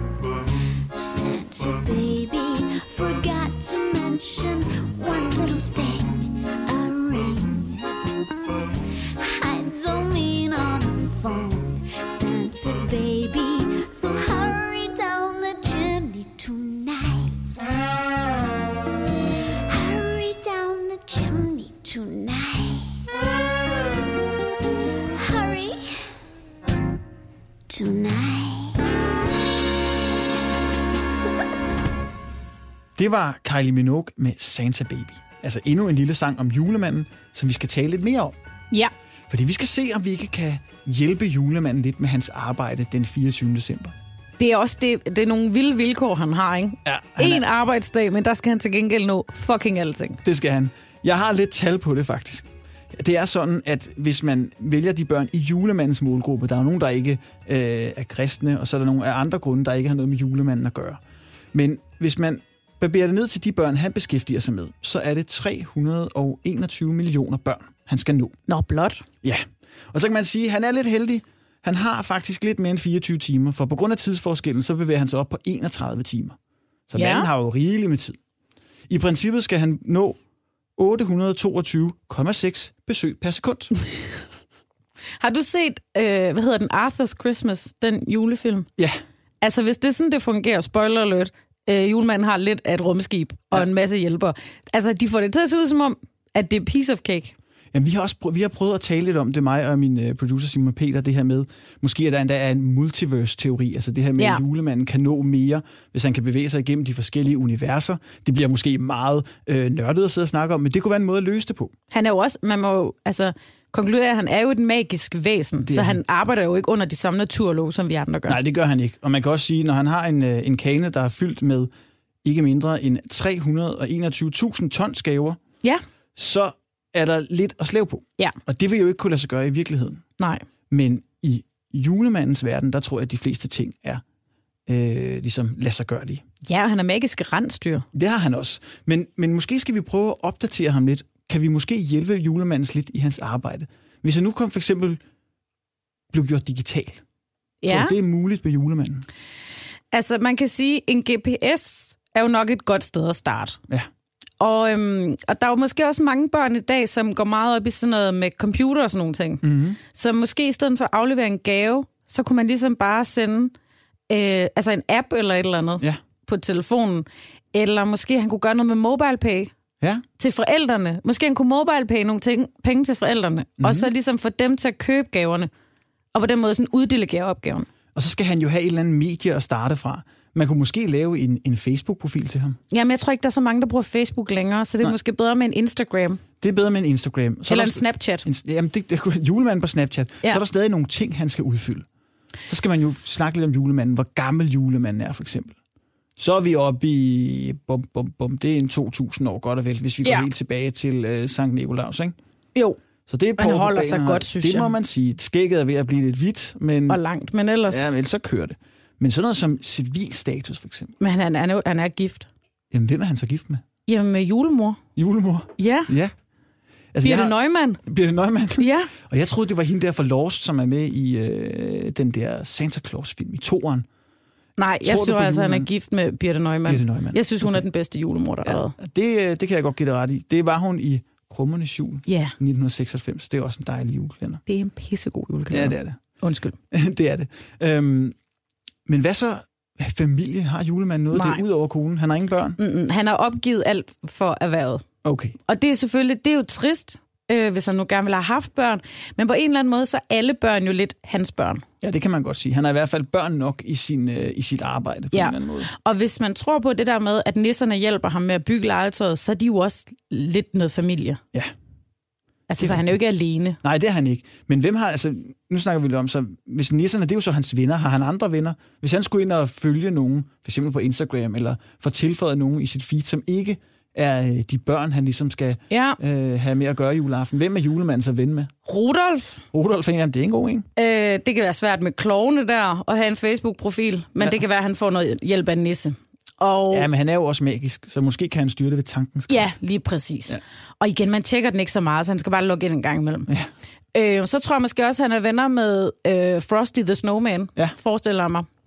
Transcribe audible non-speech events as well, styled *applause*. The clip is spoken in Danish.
Santa baby, forgot to mention one little thing a ring. I don't mean on the phone, Santa baby. So hurry down the chimney tonight. Hurry down the chimney tonight. Hurry tonight. Det var Kylie Minogue med Santa Baby. Altså endnu en lille sang om julemanden, som vi skal tale lidt mere om. Ja. Fordi vi skal se, om vi ikke kan hjælpe julemanden lidt med hans arbejde den 24. december. Det er også det, det er nogle vilde vilkår, han har, ikke? Ja, han En arbejdsdag, men der skal han til gengæld nå fucking alting. Det skal han. Jeg har lidt tal på det, faktisk. Det er sådan, at hvis man vælger de børn i julemandens målgruppe, der er jo nogen, der ikke øh, er kristne, og så er der nogle af andre grunde, der ikke har noget med julemanden at gøre. Men hvis man barberer det ned til de børn, han beskæftiger sig med, så er det 321 millioner børn, han skal nå. Nå, blot. Ja, og så kan man sige, at han er lidt heldig. Han har faktisk lidt mere end 24 timer, for på grund af tidsforskellen, så bevæger han sig op på 31 timer. Så Ja. ja. manden har jo rigeligt med tid. I princippet skal han nå 822,6 besøg per sekund. Har du set, øh, hvad hedder den, Arthur's Christmas, den julefilm? *laughs* Ja, Altså, hvis det er sådan, det fungerer, spoiler alert, øh, julemanden har lidt af et rumskib og en masse hjælpere. Altså, de får det til at se ud som om, at det er piece of cake. Jamen, vi har også prø- vi har prøvet at tale lidt om det, mig og min øh, producer Simon Peter, det her med, måske er der endda er en multiverse-teori, altså det her med, Ja. ja. at julemanden kan nå mere, hvis han kan bevæge sig igennem de forskellige universer. Det bliver måske meget øh, nørdet at sidde og snakke om, men det kunne være en måde at løse det på. Han er jo også, man må jo, altså, konkludere, at han er jo et magisk væsen, så er han. han. arbejder jo ikke under de samme naturlov, som vi andre gør. Nej, det gør han ikke. Og man kan også sige, når han har en, øh, en kane, der er fyldt med ikke mindre end 321.000 tons gaver, Ja, så er der lidt at slæve på. Ja. Og det vil jo ikke kunne lade sig gøre i virkeligheden. nej. Men i julemandens verden, der tror jeg, at de fleste ting er øh, ligesom lade sig gøre lige. Ja, og han er magiske rensdyr. Det har han også. Men, men måske skal vi prøve at opdatere ham lidt. Kan vi måske hjælpe julemandens lidt i hans arbejde? Hvis han nu kom for eksempel blev gjort digital. Tror Ja, du, det er muligt med julemanden? altså man kan sige, en GPS er jo nok et godt sted at starte. Ja. Og, øhm, og der er jo måske også mange børn i dag, som går meget op i sådan noget med computer og sådan nogle ting. Mm-hmm. Så måske i stedet for at aflevere en gave, så kunne man ligesom bare sende øh, altså en app eller et eller andet Ja. på telefonen. Eller måske han kunne gøre noget med MobilePay Ja. til forældrene. Måske han kunne MobilePay nogle ting, penge til forældrene, Mhm. mm-hmm. og så ligesom få dem til at købe gaverne. Og på den måde sådan uddelegere opgaven. Og så skal han jo have et eller andet medie at starte fra. Man kunne måske lave en, en Facebook-profil til ham. Jamen, jeg tror ikke, der er så mange, der bruger Facebook længere, så det er Nej. Nej. måske bedre med en Instagram Det er bedre med en Instagram. Så eller er en der, Mm. Snapchat. en, jamen, det, det, kunne- julemanden på Snapchat. Ja. Ja. Så er der stadig nogle ting, han skal udfylde. Så skal man jo snakke lidt om julemanden. Hvor gammel julemanden er, for eksempel. Så er vi oppe i... Bum, bum, bum. Det er en 2.000 år, godt og vel, hvis vi går Ja. ja. helt tilbage til øh, Sankt Nikolaus, ikke? Jo. Så det er et par år på holder sig banen, godt, og synes Det jeg. må man sige. Skægget er ved at blive lidt hvidt, men, Og langt, men ellers... ja, Ja. men ellers så kører det. Men sådan noget som civilstatus, for eksempel. Men han, han, er, jo- han er gift. Jamen, hvem er han så gift med? Jamen, med julemor. Julemor? Ja. Ja. Altså, Birte Neumann. Birte Neumann. Ja. Og jeg troede, det var hende der fra Lost, som er med i øh, den der Santa Claus-film i toeren. Nej, jeg Tror du tror på altså, han er julemanden? gift med Birte Neumann. Birte Neumann. Jeg synes, hun okay. er den bedste julemor, der har været. Ja, det, øh, det kan jeg godt give dig ret i. Det var hun i Krummernes Jul Ja, 1996. Det er også en dejlig julekalender. det er en pissegod julekalender. Ja, det er det. *laughs* Undskyld. det er det. Øhm, men hvad så? Familie? Har julemanden noget af Nej. det ud over konen? Han har ingen børn? Mm-mm. Han har opgivet alt for erhvervet. Okay. Og det er selvfølgelig, det er jo trist, øh, hvis han nu gerne ville have haft børn. Men på en eller anden måde, så er alle børn jo lidt hans børn. Ja, det kan man godt sige. Han har i hvert fald børn nok i, sin, øh, i sit arbejde på Ja. ja. en eller anden måde. Og hvis man tror på det der med, at nisserne hjælper ham med at bygge legetøjet, så er de jo også lidt noget familie. Ja. Altså, Det- så han er jo ikke alene. Nej, det er han ikke. Men hvem har, altså, nu snakker vi lidt om, så hvis nisserne, det er jo så hans venner, har han andre venner? Hvis han skulle ind og følge nogen, for eksempel på Instagram, eller få tilføjet nogen i sit feed, som ikke er øh, de børn, han ligesom skal Ja, øh, have med at gøre juleaften. Hvem er julemanden så ven med? Rudolf, Rudolf er en af dem, det er en god en. øh, det kan være svært med klovne der og have en Facebook-profil, men ja. Ja. det kan være, at han får noget hjælp af en nisse. Og Ja, men han er jo også magisk, så måske kan han styre det ved tankens kraft. Ja, lige præcis. Ja. Og igen, man tjekker den ikke så meget, så han skal bare logge ind en gang imellem. Ja. Øh, så tror jeg måske også, at han er venner med øh, Frosty the Snowman, Ja. forestiller jeg mig.